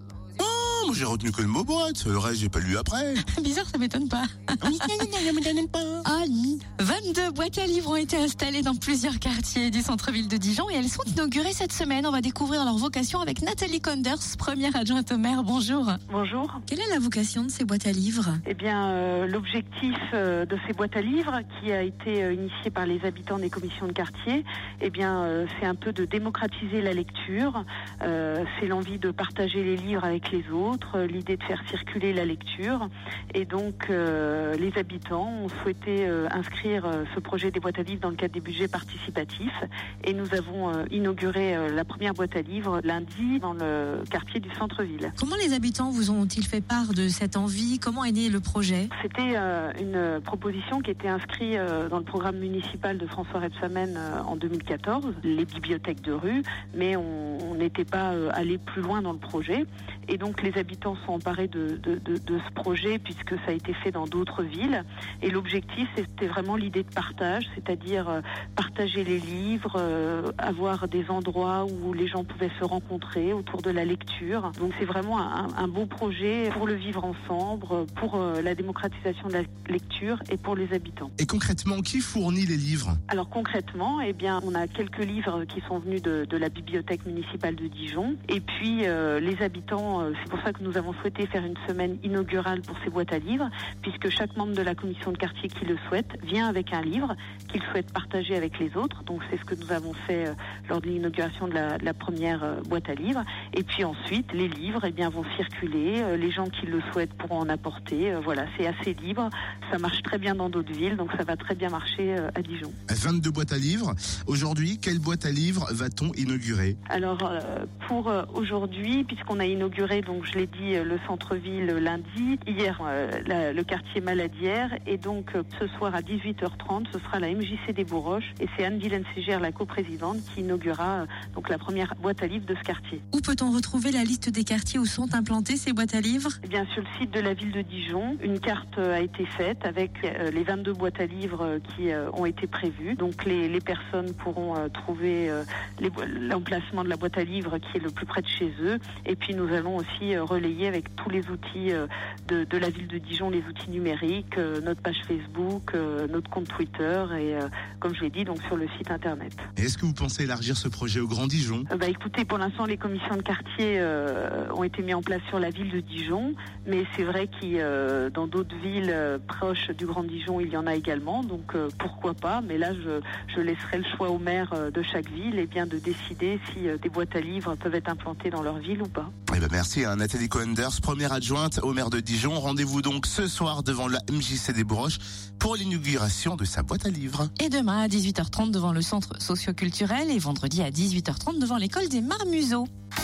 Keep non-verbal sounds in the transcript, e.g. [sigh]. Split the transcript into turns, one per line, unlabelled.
Moi j'ai retenu que le mot boîte, le reste j'ai pas lu après. [laughs]
Bizarre, ça m'étonne pas. Ah, oui. 22 boîtes à livres ont été installées dans plusieurs quartiers du centre-ville de Dijon et elles sont inaugurées cette semaine. On va découvrir leur vocation avec Nathalie Conders, première adjointe au maire. Bonjour.
Bonjour.
Quelle est la vocation de ces boîtes à livres?
Eh bien, euh, l'objectif euh, de ces boîtes à livres, qui a été euh, initié par les habitants des commissions de quartier, eh bien, c'est un peu de démocratiser la lecture. C'est l'envie de partager les livres avec les autres, l'idée de faire circuler la lecture. Et donc, les habitants ont souhaité euh, inscrire euh, ce projet des boîtes à livres dans le cadre des budgets participatifs. Et nous avons euh, inauguré la première boîte à livres lundi dans le quartier du centre-ville.
Comment les habitants vous ont-ils fait part de cette envie? Comment est né le projet?
C'était une proposition qui était inscrite dans le programme municipal de François Rebsamen euh, en 2014, les bibliothèques de rue, mais on n'était pas allé plus loin dans le projet. Et donc les habitants sont emparés de, de, de- de ce projet puisque ça a été fait dans d'autres villes. Et l'objectif, c'était vraiment l'idée de partage, c'est-à-dire euh, partager les livres, euh, avoir des endroits où les gens pouvaient se rencontrer autour de la lecture. Donc c'est vraiment un, un beau projet pour le vivre ensemble, pour euh, la démocratisation de la lecture et pour les habitants.
Et concrètement, qui fournit les livres?
Alors concrètement, eh bien, on a quelques livres qui sont venus de, de la bibliothèque municipale de Dijon. Et puis les habitants, c'est pour ça que nous avons souhaité faire une semaine inaugurale pour ces boîtes à livres, puisque chaque membre de la commission de quartier qui le souhaite vient avec un livre qu'il souhaite partager avec les autres. Donc c'est ce que nous avons fait euh, lors de l'inauguration de la, de la première euh, boîte à livres. Et puis ensuite, les livres eh bien, vont circuler. Euh, les gens qui le souhaitent pourront en apporter. Voilà, c'est assez libre. Ça marche très bien dans d'autres villes, donc ça va très bien marcher à Dijon.
22 boîtes à livres. Aujourd'hui, quelle boîte à livres va-t-on inaugurer?
Alors pour aujourd'hui, puisqu'on a inauguré, donc je l'ai dit, le centre-ville lundi, hier la- le quartier Maladière, et donc ce soir à 18h30, ce sera la MJC des Bourroches, et c'est Anne-Vilaine Ségère, la coprésidente, qui inaugurera euh, donc la première boîte à livres de ce quartier.
Où peut-on retrouver la liste des quartiers où sont implantées ces boîtes à livres?
Eh bien, sur le site de la ville de Dijon, une carte euh, a été faite avec euh, les 22 boîtes à livres qui ont été prévues. Donc, les, les personnes pourront trouver l'emplacement de la boîte à livres qui est le plus près de chez eux. Et puis, nous allons aussi relayer avec tous les outils de, de la ville de Dijon, les outils numériques, notre page Facebook, euh, notre compte Twitter et, euh, comme je l'ai dit, donc sur le site internet.
Et Est-ce que vous pensez élargir ce projet au Grand Dijon?
Euh, bah, écoutez, pour l'instant, les commissions de quartier ont été mises en place sur la ville de Dijon, mais c'est vrai que dans d'autres villes proches du Grand Dijon, il y en a également, donc pourquoi pas? Mais là, je, je laisserai le choix au maire de chaque ville et bien de décider si des boîtes à livres peuvent être implantées dans leur ville ou pas.
Eh ben merci à Nathalie Coenders, première adjointe au maire de Dijon. Rendez-vous donc ce soir devant la MJC des Bourroches pour l'inauguration de sa boîte à livres.
Et demain à 18h30 devant le centre socioculturel et vendredi à 18h30 devant l'école des Marmuseaux.